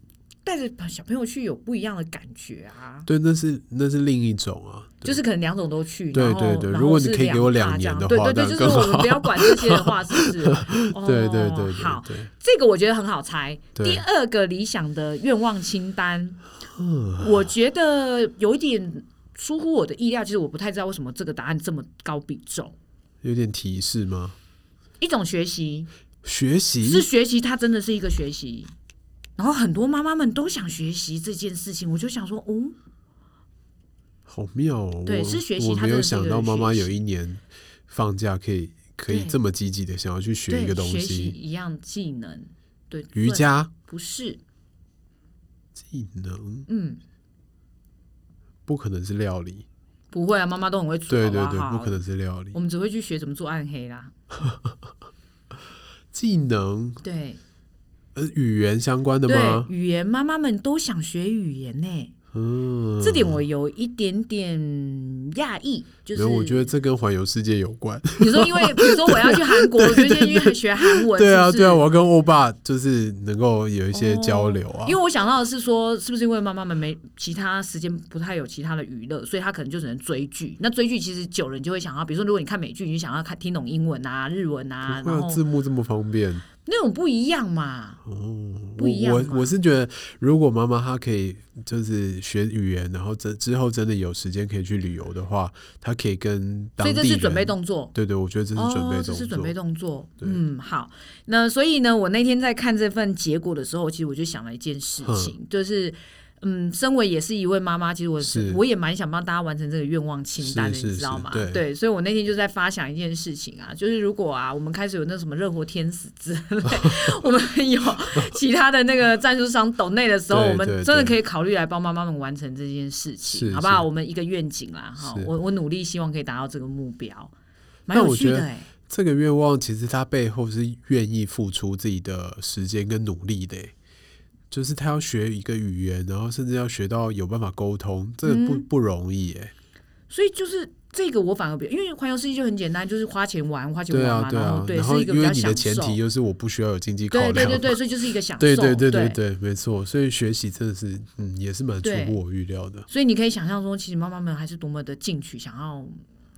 带着小朋友去有不一样的感觉啊。对，那是那是另一种啊，对就是可能两种都去，对然后对对然如后果你是可以给我两两年趴这样的对话对当对，然就是更我们好不要管这些的话，是不 是？对哦对对对好，对，这个我觉得很好猜。对第二个理想的愿望清单，嗯我觉得有一点出乎我的意料，其实我不太知道为什么这个答案这么高比重。有点提示吗？一种学习学是习学习，它真的是一个学习。然后很多妈妈们都想学习这件事情，我就想说，哦，好妙哦，对我是学习我没它真有的是想一个到妈妈学习有一年放假可以可以对这么积极的想要去学对，一个东学习西，一样技能，对，瑜伽不是，技能嗯，不可能是料理，不会啊，妈妈都很会煮，对对好不对，好不可。能是料理我，们只会去学怎么做暗黑啦，技能对呃语言相关的对吗，？语言妈妈们都想学语言呢、嗯，这点我有一点点讶异，就没是有，我觉得这跟环游世界有关。你说因为比如说我要去韩国，我就先去学韩 文，对啊，是不是对啊，我要跟欧巴就是能够有一些交流啊。哦因为我想到的是说，是不是因为妈妈们没其他时间不太有其他的娱乐，所以她可能就只能追剧。那追剧其实久了，你就会想要，比如说如果你看美剧，你就想要看听懂英文啊、日文啊，不会然啊后字幕这么方便那种不一样嘛。哦。不我一样我嘛我是觉得，如果妈妈她可以就是学语言，然后之之后真的有时间可以去旅游的话，她可以跟当所地以人。这是准备动作。对对，我觉得这是准备动作。哦，这是准备动作。对嗯，好。那所以呢，我那天在看这份结果的时候，其实我就想了一件事情，就是。嗯，身为也是一位妈妈，其实我是我也蛮想帮大家完成这个愿望清单的，是是你知道吗？是对所以我那天就在发想一件事情啊，就是如果啊，我们开始有那什么热火天使 之类，我们有其他的那个赞助商抖内的时候，对我们对真的对可以考虑来帮妈妈们完成这件事情，是好不好？是我们一个愿景啦，哈是，我我努力希望可以达到这个目标。蛮但有我趣觉的得哎、这个愿望其实他背后是愿意付出自己的时间跟努力的欸，就是他要学一个语言，然后甚至要学到有办法沟通，这个不、嗯不容易哎。所以就是这个我反而比较，因为环游世界就很简单，就是花钱玩，花钱对玩啊嘛，，对然啊后，对，然是后一个因比为较你享的受前。提又是我不需要有经济考对量，对对对，所以就是一个享受。对对对对对对，没错。所以学习真的是，嗯，也是蛮出对乎我预料的。所以你可以想象说，其实妈妈们还是多么的进取，想要